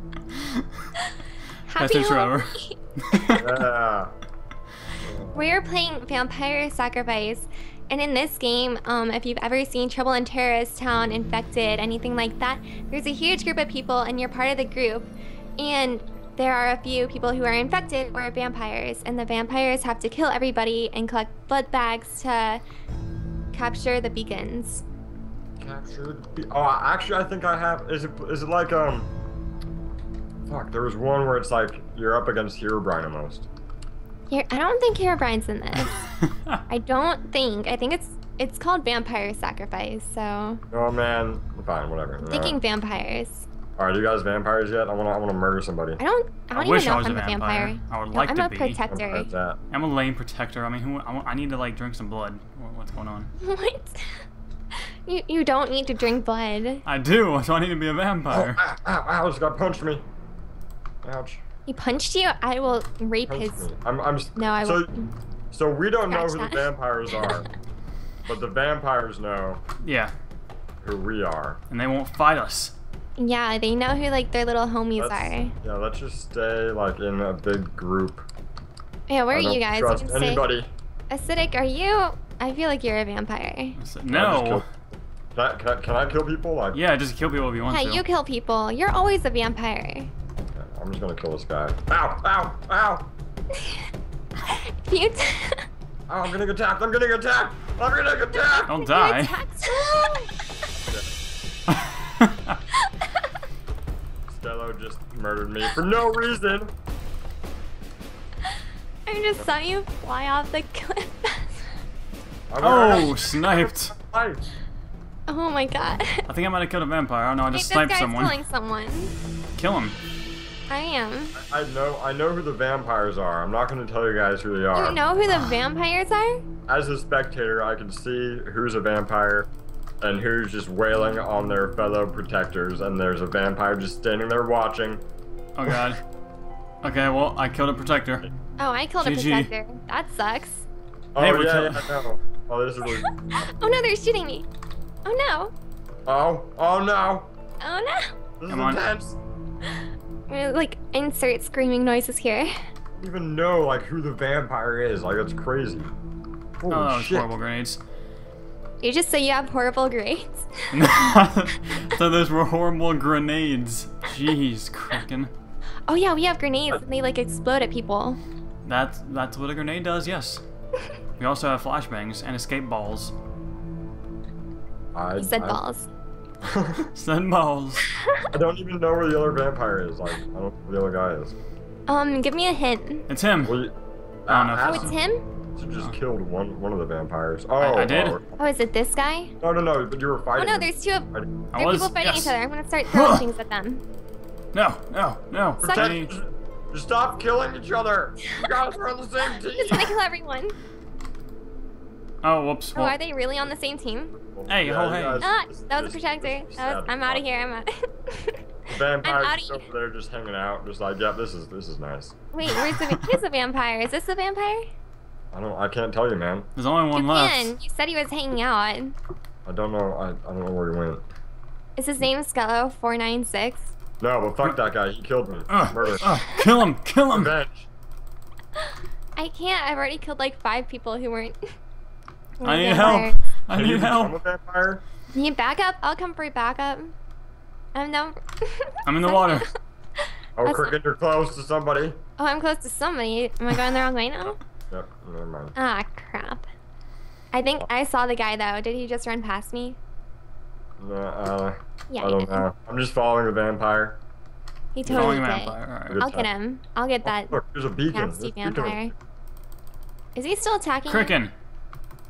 Happy That's Trevor. Halloween. Yeah. We're playing Vampire Sacrifice, and in this game, um, if you've ever seen Trouble in Terrorist Town, Infected, anything like that, there's a huge group of people, and you're part of the group, and there are a few people who are infected or vampires, and the vampires have to kill everybody and collect blood bags to capture the beacons. Captured. Be- oh, actually, I think I have. Is it? Is it like um? Fuck. There was one where it's like you're up against Herobrine almost. Here, I don't think Herobrine's in this. I don't think. I think it's it's called Vampire Sacrifice. So Oh man. Fine. Whatever. I'm thinking vampires. All right. You guys vampires yet? I wanna. I wanna murder somebody. I don't. I don't I even wish know I was if a I'm a vampire. vampire. I would No, like I'm to a be. protector. What's that? I'm a lame protector. I mean, who? I, I need to like drink some blood. What's going on? What? You you don't need to drink blood. I do. So I need to be a Oh, vampire. ow, ow, ow! This guy punched me. Ouch. He punched you. I will rape Punched his. me. I'm. I'm. No, I so, won't. So we don't know who Scratch the vampires are, but the vampires know Yeah, who we are. and they won't fight us. Yeah, they know who like their little homies Let's- are. Yeah. Let's just stay like in a big group. Yeah, where I are you guys? Trust you can say, anybody. Acidic, are you? I feel like you're a vampire. Said, no. Can I, can, I, can I kill people? Like, Yeah, just kill people if you want Yeah, to. you kill people. You're always a vampire. I'm just gonna kill this guy. Ow! Ow! Ow! If you Oh, I'm getting attacked! I'm getting attacked! I'm getting attacked! Don't die. murdered me for no reason. I just saw you fly off the cliff. Oh, sniped. Oh my god. I think I might have killed a vampire. Oh no, I Wait, just this sniped guy's someone. killing someone. Kill him. I am. I know. I know who the vampires are. I'm not gonna tell you guys who they are. You know who the vampires are? As a spectator, I can see who's a vampire and who's just wailing on their fellow protectors, and there's a vampire just standing there watching. Oh god. Okay, well, I killed a protector. Oh, I killed a protector. That sucks. Oh Hey, we yeah, kill- yeah, I know. Oh, this is really. Oh no, they're shooting me. Oh no. Oh, oh no! Oh no. This Come is on. intense. I'm gonna, like insert screaming noises here. don't even know like who the vampire is. Like it's crazy. Holy Oh, that was shit! horrible grenades. You just say you have horrible grades. so those were horrible grenades. Jeez, Kricken. Oh yeah, we have grenades and they like explode at people. That's that's what a grenade does. Yes. We also have flashbangs and escape balls. I, You said I- balls. Send balls. I don't even know where the other vampire is. Like I don't know where the other guy is. Um, give me a hint. It's him. Well, you, I don't know Oh, it's it's him? You just killed one one of the vampires. Oh, I did? oh, Oh, is it this guy? No, no, no. But you were fighting. Oh no, there's two of I- there are was. people fighting yes. each other. I'm gonna start throwing things at them. No, no, no. Suck I Protect- Just stop killing each other. You guys are on the same team. Just gonna kill everyone. Oh, whoops. Oh, Well, are they really on the same team? Hey, oh, you hey. guys- Ah, this- that was a this- protector. this That was. I'm out of here. I'm out. The vampires outta just here. over there just hanging out, just like, yeah, this is this is nice. Wait, where's the who's the vampire? Is this the vampire? I don't, I can't tell you, man. There's only one you left. can. You said he was hanging out. I don't know. I, I don't know where he went. Is his name Skello four nine six? No, but fuck that guy. He killed me. Ugh, Murder. ugh, kill him! Kill him! Revenge. I can't. I've already killed like five people who weren't. I need vampires. help! I Can need become help! a vampire? Need backup? I'll come for backup. I'm no. I'm in the water. Oh, That's Kricken, you're close to somebody. Oh, I'm close to somebody. Am I going the wrong way now? Yep, never mind. Ah, crap. I think I saw the guy though. Did he just run past me? No, uh, Yeah, I don't did. know. I'm just following the vampire. He Following totally a did. vampire. Alright. I'll get time. him. I'll get that Oh, look, there's a beacon. nasty There's a beacon. vampire. Is he still attacking? me? Kricken.